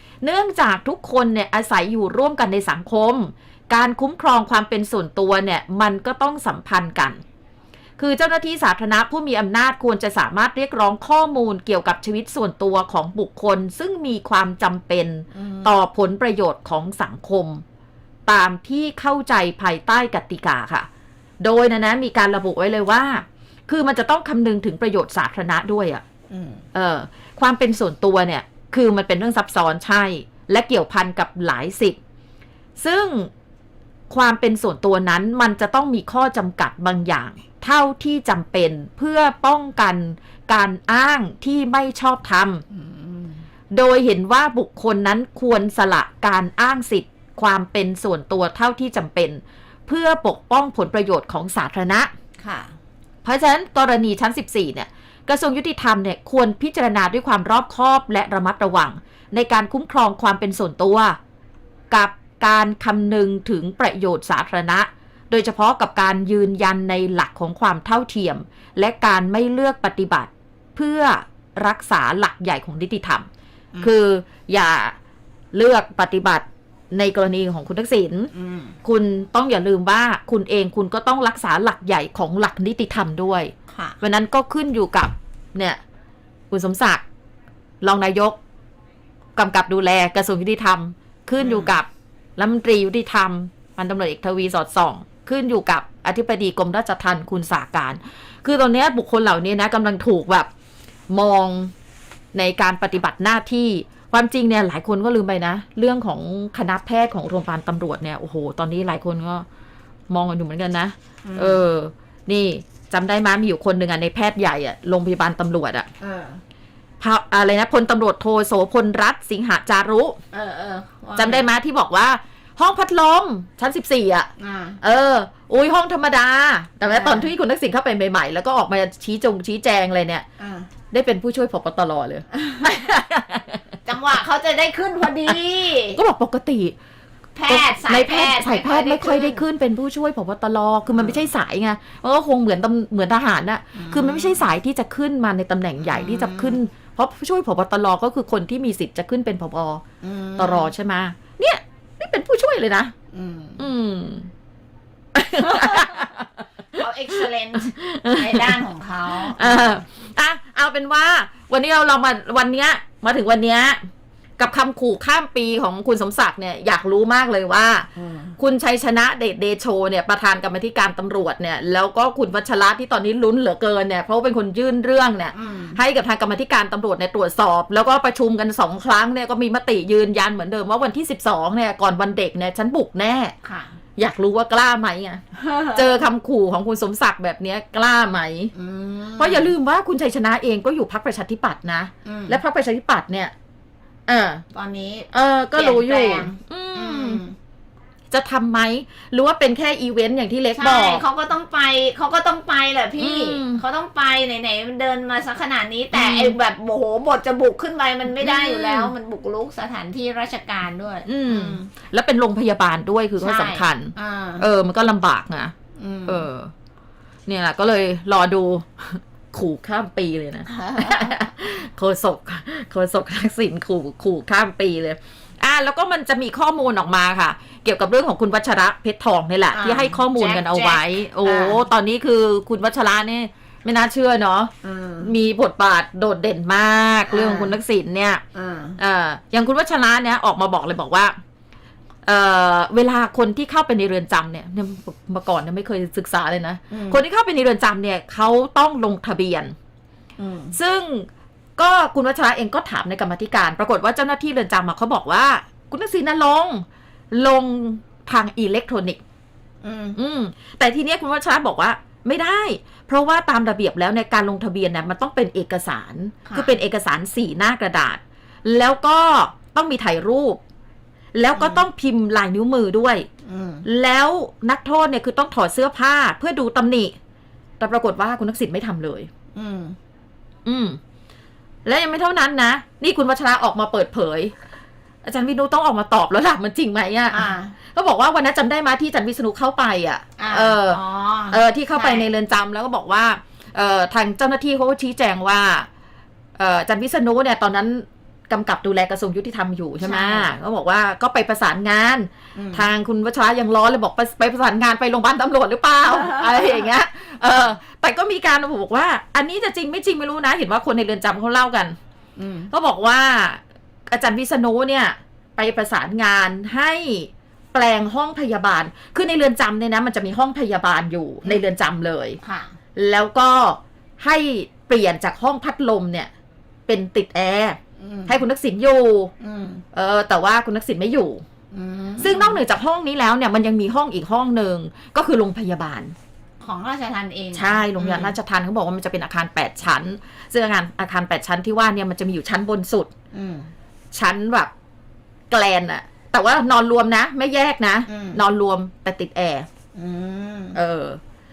เนื่องจากทุกคนเนี่ยอาศัยอยู่ร่วมกันในสังคม การคุ้มครองความเป็นส่วนตัวเนี่ยมันก็ต้องสัมพันธ์กัน คือเจ้าหน้าที่สาธารณะผู้มีอำนาจควรจะสามารถเรียกร้องข้อมูลเกี่ยวกับชีวิตส่วนตัวของบุคคล ซึ่งมีความจำเป็นมต่อผลประโยชน์ของสังคม ตามที่เข้าใจภายใต้กติกาค่ะ โดยนะนะมีการระบุไว้เลยว่า คือมันจะต้องคำนึงถึงประโยชน์สาธารณะด้วยอะอืมเออความเป็นส่วนตัวเนี่ย คือมันเป็นเรื่องซับซ้อนใช่ และเกี่ยวพันกับหลายสิทธิ์ซึ่ง ความเป็นส่วนตัวนั้นมันจะต้องมีข้อจำกัดบางอย่าง เท่าที่จำเป็นเพื่อป้องกันการอ้างที่ไม่ชอบธรรมอืมโดยเห็นว่าบุคคลนั้นควรสละการอ้างสิทธิ์ ความเป็นส่วนตัวเท่าที่จำเป็น เพื่อปกป้องผลประโยชน์ของสาธารณะค่ะ เพราะฉะนั้นกรณีชั้น 14 เนี่ย กระทรวงยุติธรรมเนี่ยควรพิจารณาด้วยความรอบคอบและระมัดระวัง ในการคุ้มครองความเป็นส่วนตัว กับ การคำนึงถึงประโยชน์สาธารณะ โดยเฉพาะกับการยืนยันในหลักของความเท่าเทียม และการไม่เลือกปฏิบัติ เพื่อรักษาหลักใหญ่ของนิติธรรมอืมคืออย่าเลือกปฏิบัติในกรณีของคุณทักษิณอืมคุณต้องอย่าลืมว่าคุณเองคุณก็ต้องรักษาหลักใหญ่ของหลักนิติธรรมด้วยค่ะวันนั้นก็ขึ้นอยู่กับเนี่ยคุณสมศักดิ์รองนายกกำกับดูแลกระทรวงยุติธรรม ขึ้นอยู่กับ รัฐมนตรียุติธรรมพันตำรวจเอกทวีสอดส่อง ขึ้นอยู่กับอธิบดีกรมราชทัณฑ์คุณสาการ คือตอนเนี้ยบุคคลเหล่านี้นะกำลังถูกแบบมองในการปฏิบัติหน้าที่ความจริงเนี่ยหลายคนก็ลืมไปนะ เรื่องของคณะแพทย์ของโรงพยาบาลตำรวจเนี่ยโอ้โหตอนนี้หลายคนก็มองกันอยู่เหมือนกันนะมเออ นี่จำได้ไหมมีอยู่คนหนึ่งอะในแพทย์ใหญ่อะโรงพยาบาลตำรวจอะ เออพะอะไรนะพลตำรวจโทโสพลรัตน์สิงหาจารุเออเออว่าจำได้ไหมที่บอกว่า ห้องพัดลมชั้น14อะ อ่า เออ อุ้ยห้องธรรมดา แต่ว่าอ่า ตอนที่คุณทักษิณเข้าไปใหม่ๆ แล้วก็ออกมาชี้จงชี้แจงเลยเนี่ย อ่าได้เป็นผู้ช่วยพบตรเลย จังหวะเขาจะได้ขึ้นพอดี ก็บอกปกติแพทย์สาในยแพแพททย์ย์สายแพทย์ไม่ค่อยได้ขึ้นเป็นผู้ช่วยพบตรคือมันไม่ใช่สายไงมันก็คงเหมือนตำเหมือนทหารน่ะ คือมันไม่ใช่สายที่จะขึ้นมาในตำแหน่งใหญ่ที่จะขึ้น เพราะผู้ช่วยพบตรก็คือคนที่มีสิทธิ์จะขึ้นเป็นพบอืมตรใช่ไหมเนี่ย นี่เป็นผู้ช่วยเลยนะ อืมอืมเขา excellent ในด้านของเขาเอออะเอาเป็นว่า วันนี้เราเรามาวันเนี้ย มาถึงวันเนี้ย กับคำขู่ข้ามปีของคุณสมศักดิ์เนี่ยอยากรู้มากเลยว่าอืมคุณชัยชนะเดชเดโชเนี่ยประธานกรรมาธิการตำรวจเนี่ยแล้วก็คุณวัชระที่ตอนนี้ลุ้นเหลือเกินเนี่ยเพราะว่าเป็นคนยื่นเรื่องเนี่ยอืมให้กับทางกรรมาธิการตำรวจเนี่ยตรวจสอบ แล้วก็ประชุมกันสองครั้งเนี่ยก็มีมติยืนยันเหมือนเดิมว่าวันที่ 12เนี่ยก่อนวันเด็กเนี่ยฉันบุกแน่ค่ะอยากรู้ว่ากล้าไหมอะ เจอคำขู่ของคุณสมศักดิ์แบบเนี้ยกล้าไหมอืมเพราะอย่าลืมว่าคุณชัยชนะเองก็อยู่พรรคประชาธิปัตย์นะอืมและพรรคประชาธิปัตย์เนี่ยเออตอนนี้ เออ ก็รู้อยู่ เปลี่ยนแปลง อือืม มจะทำไหม หรือว่าเป็นแค่อีเวนต์อย่างที่เล็กบใช่อก เขาก็ต้องไปเขาก็ต้องไปแหละพี่อืมเขาต้องไปไหนๆมันเดินมาสักขนาดนี้ แต่อืมไอ้แบบโอ้โหบทจะบุกขึ้นไปมันไม่ได้อยู่แล้ว อืม มันบุกลุกสถานที่ราชการด้วย อืมแล้วเป็นโรงพยาบาลด้วยคือก็ใช่ สำคัญ อ่าเออ มันก็ลำบากนะ ม เออ เนี่ยแหละก็เลยรอดู ขู่ข้ามปีเลยนะโคศกโคศกทักษิณขู่ขู่ข้ามปีเลยอะแล้วก็มันจะมีข้อมูลออกมาค่ะ เกี่ยวกับเรื่องของคุณวัชระเพชรทองนี่แหละอ่าที่ให้ข้อมูลกันเอาไว้แจ็คโอ้อ่าตอนนี้คือคุณวัชระเนี่ยไม่น่าเชื่อเนาะอืมมีบทบาทโดดเด่นมากอ่าเรื่องของคุณทักษิณเนี่ยอ่าเอ่ออย่างคุณวัชระเนี่ยออกมาบอกเลยบอกว่า เอ่อเวลาคนที่เข้าไปในเรือนจำเนี่ยเนี่ยเมื่อก่อนเนี่ยไม่เคยศึกษาเลยนะอืมคนที่เข้าไปในเรือนจำเนี่ยเขาต้องลงทะเบียนอืมซึ่งก็คุณวัชระเองก็ถามในกรรมาธิการ ปรากฏว่าเจ้าหน้าที่เรือนจำอะเขาบอกว่า คุณทักษิณน่ะลงลงทางอิเล็กทรอนิกส์อืมอืมแต่ทีเนี้ยคุณวัชระบอกว่าไม่ได้ เพราะว่าตามระเบียบแล้วในการลงทะเบียนเนี่ยมันต้องเป็นเอกสารค่ะคือเป็นเอกสารสี่หน้ากระดาษ แล้วก็ต้องมีถ่ายรูป แล้วก็ต้องพิมพ์ลายนิ้วมือด้วยอืมแล้วนักโทษเนี่ยคือต้องถอดเสื้อผ้าเพื่อดูตำหนิ แต่ปรากฏว่าคุณทักษิณไม่ทำเลย อืม อืม และยังไม่เท่านั้นนะ นี่คุณวัชระออกมาเปิดเผย อาจารย์วินุต้องออกมาตอบแล้วล่ะมันจริงไหมอะอ่าก็บอกว่าวันนั้นจำได้ไหมาที่อาจารย์วิษณุเข้าไปอะอ่าเอออ๋อเออ ที่เข้าไปใช่ในเรือนจำแล้วก็บอกว่า เอ่อทางเจ้าหน้าที่เขาก็ชี้แจงว่าเอ่ออาจันวิษณุเนี่ยตอนนั้น กำกับดูแลกระทรวงยุติธรรมอยู่ใช่ไหมก็บอกว่าก็ไปประสานงานอืมทางคุณวัชระยังร้อนเลยบอกไปไปประสานงานไปโรงพยาบาลตำรวจหรือเปล่าอะไรอย่างเงี้ยเออแต่ก็มีการบอกว่า อันนี้จะจริงไม่จริงไม่รู้นะ เห็นว่าคนในเรือนจำเขาเล่ากันอืมก็บอกว่าอาจารย์วิษณุเนี่ยไปประสานงานให้แปลงห้องพยาบาล คือในเรือนจำเนี่ยนะ มันจะมีห้องพยาบาลอยู่ในเรือนจำเลยค่ะ แล้วก็ให้เปลี่ยนจากห้องพัดลมเนี่ย เป็นติดแอร์อืม ให้คุณทักษิณอยู่อืมเออ แต่ว่าคุณทักษิณไม่อยู่อืมซึ่งนอกเหนือจากห้องนี้แล้วเนี่ยมันยังมีห้องอีกห้องหนึ่งก็คือโรงพยาบาล ของราชทันเองใช่โรงพยาบาลราชทันเขาบอกว่ามันจะเป็นอาคาร 8 ชั้น ซึ่งอาคารอาคาร 8 ชั้นที่ว่าเนี่ยมันจะมีอยู่ชั้นบนสุดอืมชั้นแบบแกลนอะแต่ว่านอนรวมนะ ไม่แยกนะอืมนอนรวมแต่ติดแอร์อืมเออ